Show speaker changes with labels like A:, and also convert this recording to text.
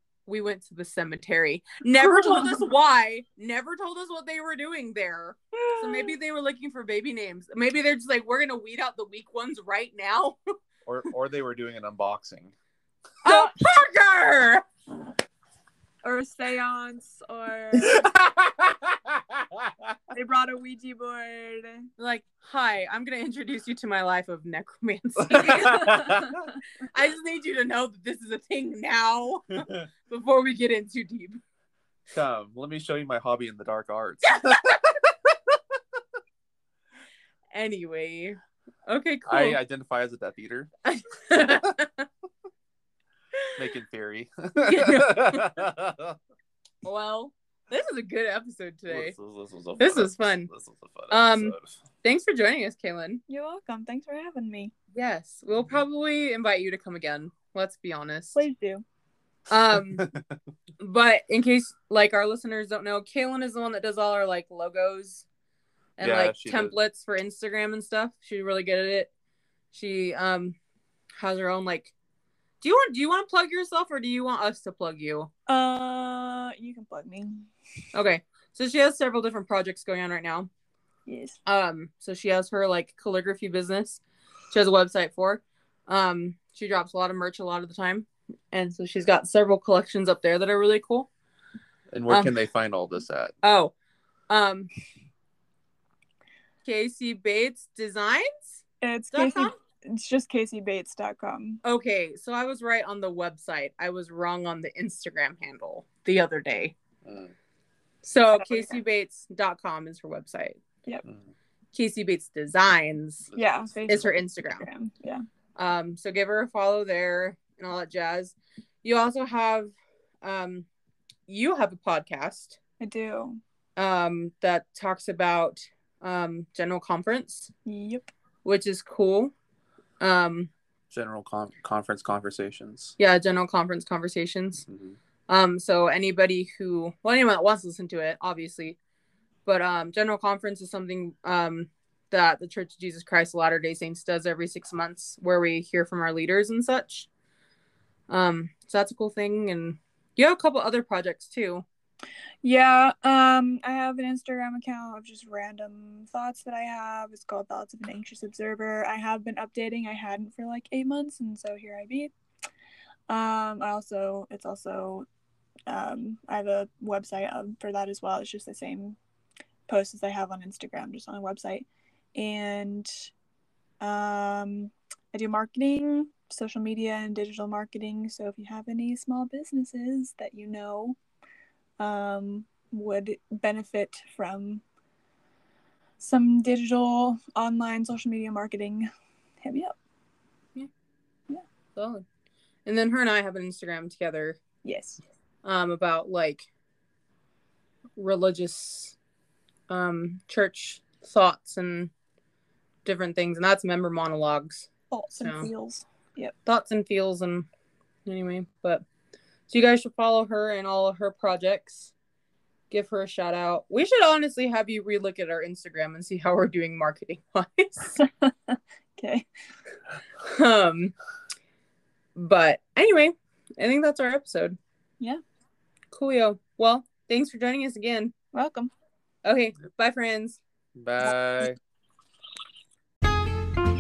A: We went to the cemetery. Never told us why, never told us what they were doing there. So maybe they were looking for baby names. Maybe they're just like, We're going to weed out the weak ones right now.
B: Or or they were doing an unboxing.
A: oh, Parker!
C: or a seance, or they brought a Ouija board.
A: Like, hi, I'm going to introduce you to my life of necromancy. I just need you to know that this is a thing now before we get in too deep.
B: Come, let me show you my hobby in the dark arts.
A: Anyway, okay, cool.
B: I identify as a Death Eater, making theory.
A: well, this is a good episode today.
B: was, was a
A: This
B: fun
A: was fun.
B: episode. This was a fun
A: Um,
B: episode.
A: Thanks for joining us, Kaylin.
C: You're welcome. Thanks for having me.
A: Yes, we'll probably invite you to come again. Let's be honest.
C: Please do.
A: Um, but in case like our listeners don't know, Kaylin is the one that does all our like logos and
B: Yeah,
A: like
B: she does.
A: templates for Instagram and stuff. She's really good at it. She um has her own like. Do you want do you want to plug yourself or do you want us to plug you?
C: Uh, you can plug me.
A: Okay, so she has several different projects going on right now.
C: Yes.
A: Um, so she has her like calligraphy business. She has a website for. Um, she drops a lot of merch a lot of the time, and so she's got several collections up there that are really cool.
B: and where
A: um,
B: can they find all this at?
A: Oh, um, Casey Bates Designs.
C: It's
A: dot
C: Casey.
A: com?
C: It's just CaseyBates.com.
A: Okay, so I was right on the website. I was wrong on the Instagram handle the other day.
B: Mm,
A: So CaseyBates.com is her website.
B: mm.
A: Casey Bates Designs
C: Yeah.
A: is her
C: Facebook,
A: Instagram.
C: Instagram. Yeah.
A: Um, so give her a follow there and all that jazz. You also have, um, you have a podcast
C: I do.
A: um, that talks about um, general conference,
C: Yep.
A: which is cool. Um,
B: General con- conference conversations.
A: yeah, general conference conversations.
B: Mhm.
A: Um, so anybody who, well, anyone that wants to listen to it, obviously, but um, general conference is something um, that the Church of Jesus Christ of Latter Day Saints does every six months, where we hear from our leaders and such. Um, so that's a cool thing, and you have a couple other projects too.
C: Yeah. Um, I have an Instagram account of just random thoughts that I have. It's called Thoughts of an Anxious Observer. I have been updating. I hadn't for like eight months, and so here I be. Um, I also it's also um, I have a website um, for that as well. It's just the same posts as I have on Instagram, just on a website. And um, I do marketing, social media, and digital marketing. So if you have any small businesses that you know um, would benefit from some digital online social media marketing, hit me up.
A: Solid. And then her and I have an Instagram together
C: Yes.
A: um, about like religious um, church thoughts and different things, and that's member monologues.
C: Thoughts and
A: So-
C: feels.
A: thoughts and feels and anyway, but so you guys should follow her and all of her projects. Give her a shout out. We should honestly have you relook at our Instagram and see how we're doing marketing wise.
C: okay.
A: um, but anyway, I think that's our episode.
C: Yeah.
A: Coolio. Well, thanks for joining us again.
C: Welcome.
A: Okay, bye, friends.
B: Bye.